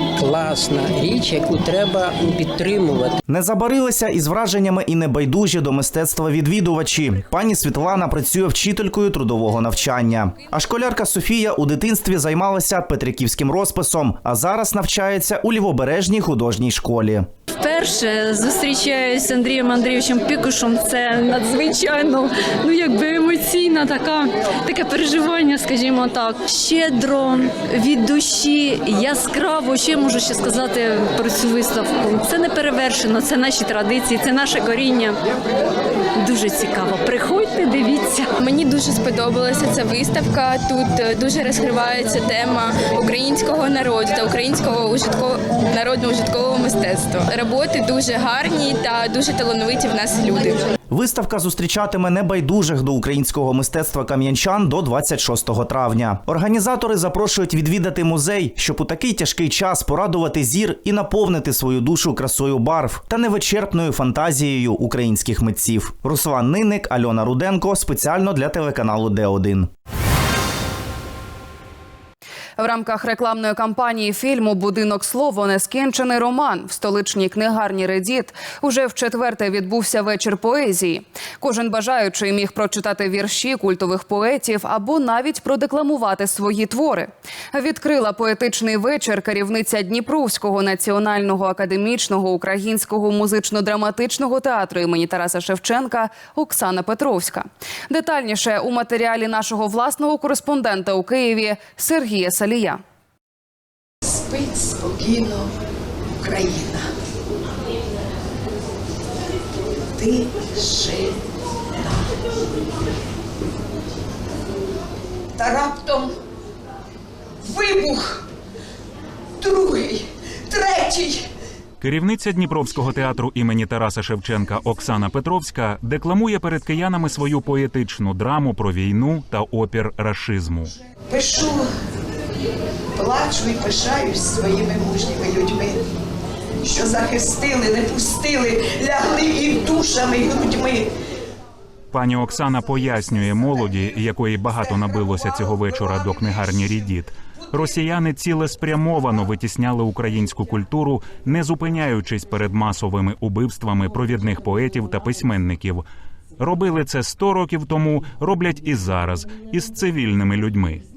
класна річ, яку треба підтримувати. Не забарилися із враженнями і небайдужі до мистецтва відвідувачі. Пані Світлана працює вчителькою трудового навчання. А школярка Софія у дитинстві займалася петриківським розписом, а зараз навчається у лівобережній художній школі. Вперше зустрічаюсь з Андрієм Андрійовичем Пікушем. Це надзвичайно ну якби емоційна така таке переживання, скажімо так. Щедро від душі, яскраво. Я можу ще сказати про цю виставку? Це не перевершено, це наші традиції, це наше коріння. Дуже цікаво. Приходьте, дивіться. Мені дуже сподобалася ця виставка. Тут е, дуже розкривається тема українського народу та українського ужиткового народного ужиткового мистецтва. Роботи дуже гарні та дуже талановиті в нас люди. Виставка зустрічатиме небайдужих до українського мистецтва кам'янчан до 26 травня. Організатори запрошують відвідати музей, щоб у такий тяжкий час порадувати зір і наповнити свою душу красою барв та невичерпною фантазією українських митців. Руслан Ниник, Альона Руденко спеціально для телеканалу Д1. В рамках рекламної кампанії фільму Будинок слово нескінчений роман в столичній книгарні Редіт уже в четверте відбувся вечір поезії. Кожен бажаючий міг прочитати вірші культових поетів або навіть продекламувати свої твори. Відкрила поетичний вечір керівниця Дніпровського національного академічного українського музично-драматичного театру імені Тараса Шевченка Оксана Петровська. Детальніше у матеріалі нашого власного кореспондента у Києві Сергія Салія. Спить спокійно Україна. Тишина. Та раптом вибух. Другий, третій. Керівниця Дніпровського театру імені Тараса Шевченка Оксана Петровська декламує перед киянами свою поетичну драму про війну та опір рашизму. Пишу, плачу і пишаюсь своїми мужніми людьми, що захистили, не пустили, лягли і душами, і грудьми. Пані Оксана пояснює молоді, якої багато набилося цього вечора до книгарні Рідіт. Росіяни цілеспрямовано витісняли українську культуру, не зупиняючись перед масовими убивствами провідних поетів та письменників. Робили це 100 років тому, роблять і зараз із цивільними людьми.